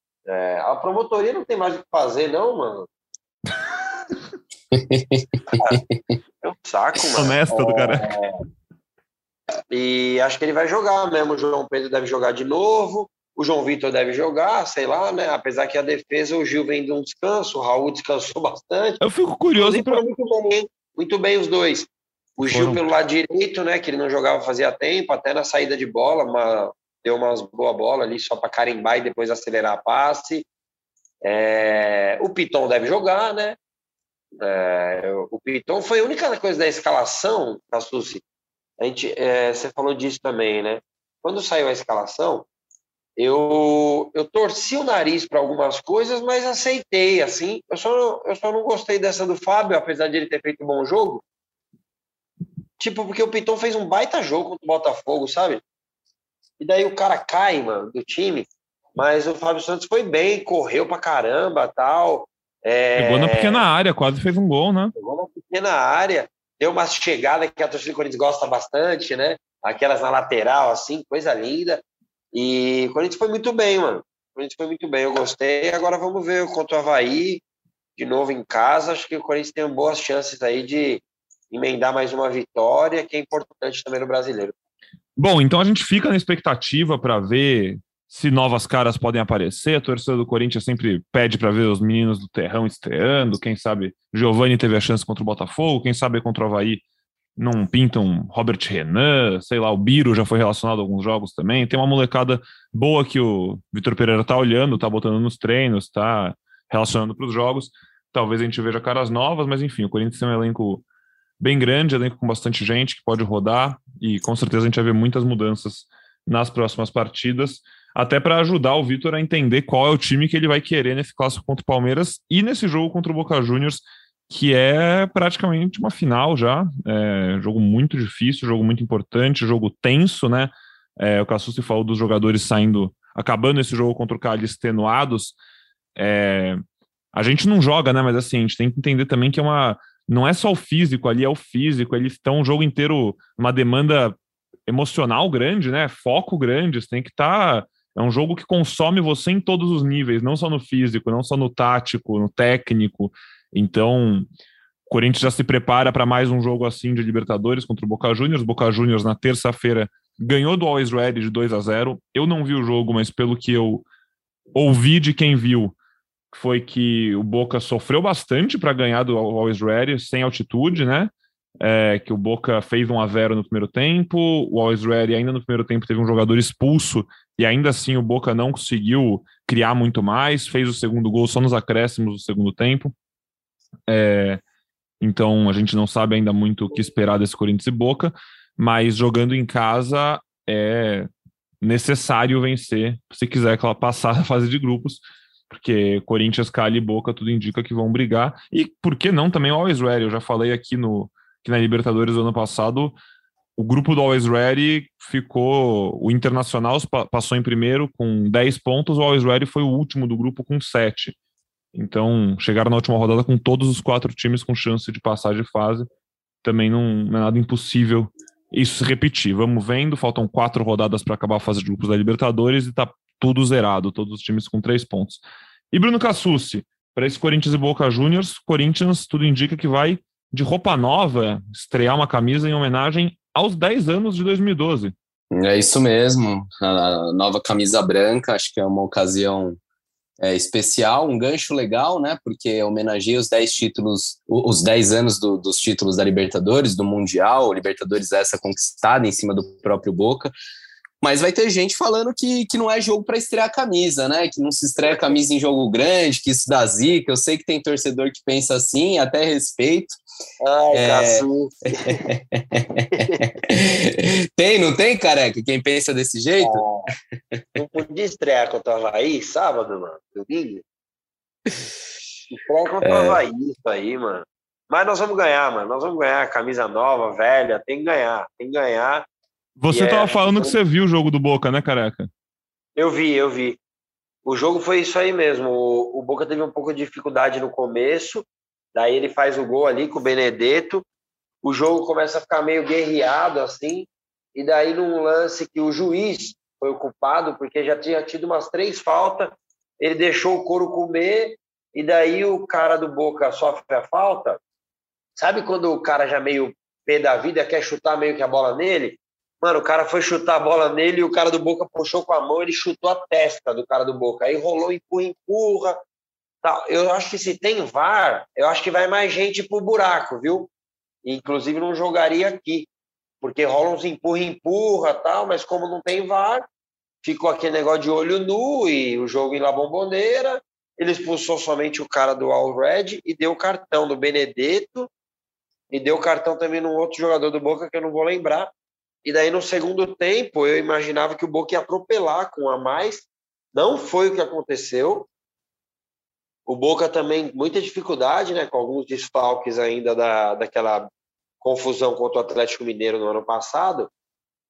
É, a promotoria não tem mais o que fazer, não, mano. é um saco, mano. Honesta do cara. É... E acho que ele vai jogar mesmo. O João Pedro deve jogar de novo. O João Vitor deve jogar, sei lá, né? Apesar que a defesa, o Gil vem de um descanso, o Raul descansou bastante. Eu fico curioso. Pra... Muito, bem, muito bem os dois. O Gil Foram. pelo lado direito, né? Que ele não jogava fazia tempo, até na saída de bola, uma, deu umas boa bola ali só para carimbar e depois acelerar a passe. É, o Piton deve jogar, né? É, o Piton foi a única coisa da escalação, Suzy. A gente, é, você falou disso também, né? Quando saiu a escalação, eu, eu torci o nariz para algumas coisas, mas aceitei, assim. Eu só, eu só não gostei dessa do Fábio, apesar de ele ter feito um bom jogo. Tipo, porque o Piton fez um baita jogo contra o Botafogo, sabe? E daí o cara cai, mano, do time. Mas o Fábio Santos foi bem, correu pra caramba tal. É... Pegou na pequena área, quase fez um gol, né? Pegou na pequena área, deu uma chegada que a torcida do Corinthians gosta bastante, né? Aquelas na lateral, assim, coisa linda. E o Corinthians foi muito bem, mano. O Corinthians foi muito bem, eu gostei. Agora vamos ver contra o Havaí, de novo em casa. Acho que o Corinthians tem boas chances aí de emendar mais uma vitória, que é importante também no brasileiro. Bom, então a gente fica na expectativa para ver se novas caras podem aparecer. A torcida do Corinthians sempre pede para ver os meninos do Terrão estreando. Quem sabe Giovanni teve a chance contra o Botafogo, quem sabe contra o Havaí não pintam Robert Renan, sei lá, o Biro já foi relacionado a alguns jogos também. Tem uma molecada boa que o Vitor Pereira tá olhando, tá botando nos treinos, tá relacionando para os jogos. Talvez a gente veja caras novas, mas enfim, o Corinthians tem um elenco bem grande, elenco com bastante gente que pode rodar e com certeza a gente vai ver muitas mudanças nas próximas partidas, até para ajudar o Vitor a entender qual é o time que ele vai querer nesse clássico contra o Palmeiras e nesse jogo contra o Boca Juniors, que é praticamente uma final já. É, jogo muito difícil, jogo muito importante, jogo tenso, né? É, o Cassucci falou dos jogadores saindo, acabando esse jogo contra o Cali extenuados. É, a gente não joga, né? Mas assim, a gente tem que entender também que é uma. Não é só o físico ali, é o físico. Eles estão o jogo inteiro, uma demanda emocional grande, né? Foco grande. Você tem que estar. Tá, é um jogo que consome você em todos os níveis, não só no físico, não só no tático, no técnico. Então, o Corinthians já se prepara para mais um jogo assim de Libertadores contra o Boca Juniors. Boca Juniors na terça-feira ganhou do Always Ready de 2 a 0. Eu não vi o jogo, mas pelo que eu ouvi de quem viu, foi que o Boca sofreu bastante para ganhar do Always Ready sem altitude, né? É, que o Boca fez 1 a 0 no primeiro tempo, o Always Ready ainda no primeiro tempo teve um jogador expulso e ainda assim o Boca não conseguiu criar muito mais, fez o segundo gol só nos acréscimos do segundo tempo. É, então a gente não sabe ainda muito o que esperar desse Corinthians e Boca, mas jogando em casa é necessário vencer se quiser passar a fase de grupos, porque Corinthians, Cali e Boca tudo indica que vão brigar. E por que não também o Always Ready? Eu já falei aqui no que na Libertadores do ano passado, o grupo do Always Ready ficou. O Internacional passou em primeiro com 10 pontos, o Always Ready foi o último do grupo com 7. Então, chegaram na última rodada com todos os quatro times com chance de passar de fase. Também não, não é nada impossível isso se repetir. Vamos vendo, faltam quatro rodadas para acabar a fase de grupos da Libertadores e tá tudo zerado, todos os times com três pontos. E Bruno Cassucci, para esse Corinthians e Boca Juniors, Corinthians tudo indica que vai de roupa nova estrear uma camisa em homenagem aos 10 anos de 2012. É isso mesmo, a nova camisa branca, acho que é uma ocasião é, especial, um gancho legal, né? Porque homenageia os 10 títulos, os 10 anos do, dos títulos da Libertadores, do Mundial, Libertadores essa conquistada em cima do próprio Boca. Mas vai ter gente falando que, que não é jogo para estrear a camisa, né? Que não se estreia a camisa em jogo grande, que isso dá zica. Eu sei que tem torcedor que pensa assim, até respeito. Ai, é... tem, não tem, careca? Quem pensa desse jeito? É. Não podia estrear contra o Havaí sábado, mano? Domingo? Estreia contra é. Havaí, isso aí, mano. Mas nós vamos ganhar, mano. Nós vamos ganhar camisa nova, velha. Tem que ganhar, tem que ganhar. Você tava é... falando que você viu o jogo do Boca, né, careca? Eu vi, eu vi. O jogo foi isso aí mesmo. O, o Boca teve um pouco de dificuldade no começo, Daí ele faz o gol ali com o Benedetto. O jogo começa a ficar meio guerreado assim. E daí, num lance que o juiz foi o culpado, porque já tinha tido umas três faltas, ele deixou o couro comer. E daí o cara do Boca sofre a falta. Sabe quando o cara já meio pé da vida quer chutar meio que a bola nele? Mano, o cara foi chutar a bola nele e o cara do Boca puxou com a mão, ele chutou a testa do cara do Boca. Aí rolou empurra, empurra. Tá, eu acho que se tem VAR, eu acho que vai mais gente pro buraco, viu? Inclusive não jogaria aqui, porque rola uns empurra, empurra, tal, mas como não tem VAR, ficou aquele negócio de olho nu e o jogo em La Bombonera. Ele expulsou somente o cara do All Red e deu cartão do Benedetto e deu cartão também num outro jogador do Boca que eu não vou lembrar. E daí no segundo tempo eu imaginava que o Boca ia atropelar com a mais. Não foi o que aconteceu. O Boca também muita dificuldade, né, com alguns desfalques ainda da, daquela confusão contra o Atlético Mineiro no ano passado.